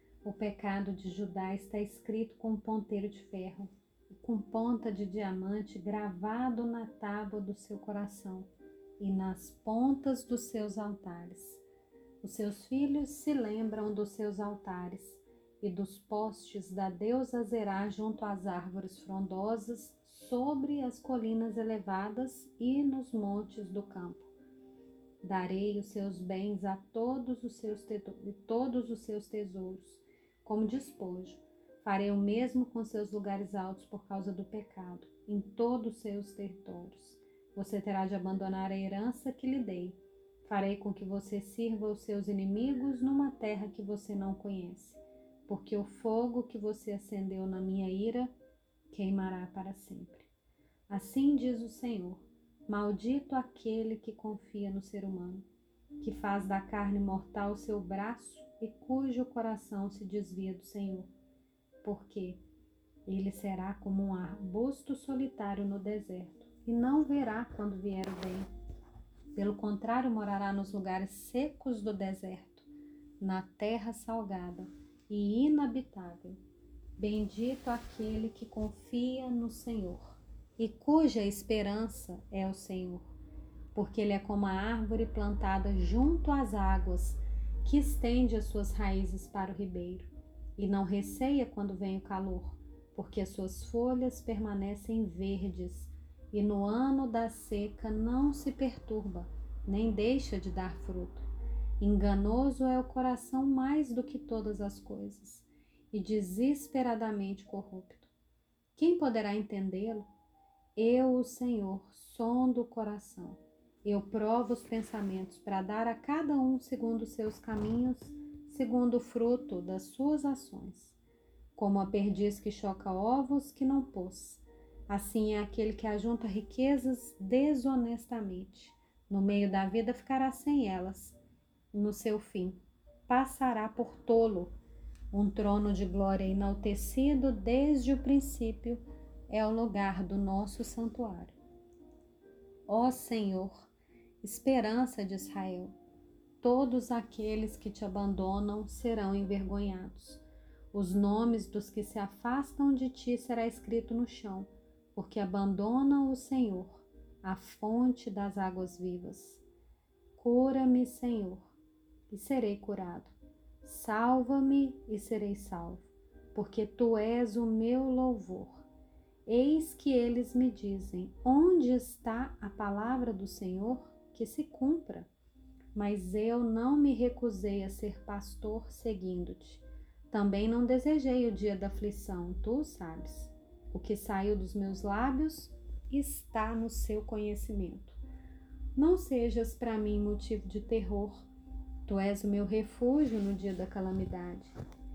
O pecado de Judá está escrito com ponteiro de ferro com ponta de diamante gravado na tábua do seu coração e nas pontas dos seus altares. Os seus filhos se lembram dos seus altares e dos postes da deusa Zerá junto às árvores frondosas, sobre as colinas elevadas e nos montes do campo Darei os seus bens a todos os seus, todos os seus tesouros, como despojo. Farei o mesmo com seus lugares altos por causa do pecado, em todos os seus territórios. Você terá de abandonar a herança que lhe dei. Farei com que você sirva os seus inimigos numa terra que você não conhece, porque o fogo que você acendeu na minha ira queimará para sempre. Assim diz o Senhor Maldito aquele que confia no ser humano, que faz da carne mortal seu braço e cujo coração se desvia do Senhor. Porque ele será como um arbusto solitário no deserto e não verá quando vier o bem. Pelo contrário, morará nos lugares secos do deserto, na terra salgada e inabitável. Bendito aquele que confia no Senhor e cuja esperança é o Senhor, porque ele é como a árvore plantada junto às águas, que estende as suas raízes para o ribeiro, e não receia quando vem o calor, porque as suas folhas permanecem verdes, e no ano da seca não se perturba, nem deixa de dar fruto. Enganoso é o coração mais do que todas as coisas, e desesperadamente corrupto. Quem poderá entendê-lo? Eu, o Senhor, sondo o coração. Eu provo os pensamentos para dar a cada um segundo os seus caminhos, segundo o fruto das suas ações. Como a perdiz que choca ovos que não pôs, assim é aquele que ajunta riquezas desonestamente. No meio da vida ficará sem elas. No seu fim, passará por tolo. Um trono de glória enaltecido desde o princípio é o lugar do nosso santuário. Ó Senhor, esperança de Israel, todos aqueles que te abandonam serão envergonhados. Os nomes dos que se afastam de ti será escrito no chão, porque abandonam o Senhor, a fonte das águas vivas. Cura-me, Senhor, e serei curado. Salva-me e serei salvo, porque tu és o meu louvor. Eis que eles me dizem: Onde está a palavra do Senhor? Que se cumpra. Mas eu não me recusei a ser pastor seguindo-te. Também não desejei o dia da aflição, tu sabes. O que saiu dos meus lábios está no seu conhecimento. Não sejas para mim motivo de terror. Tu és o meu refúgio no dia da calamidade.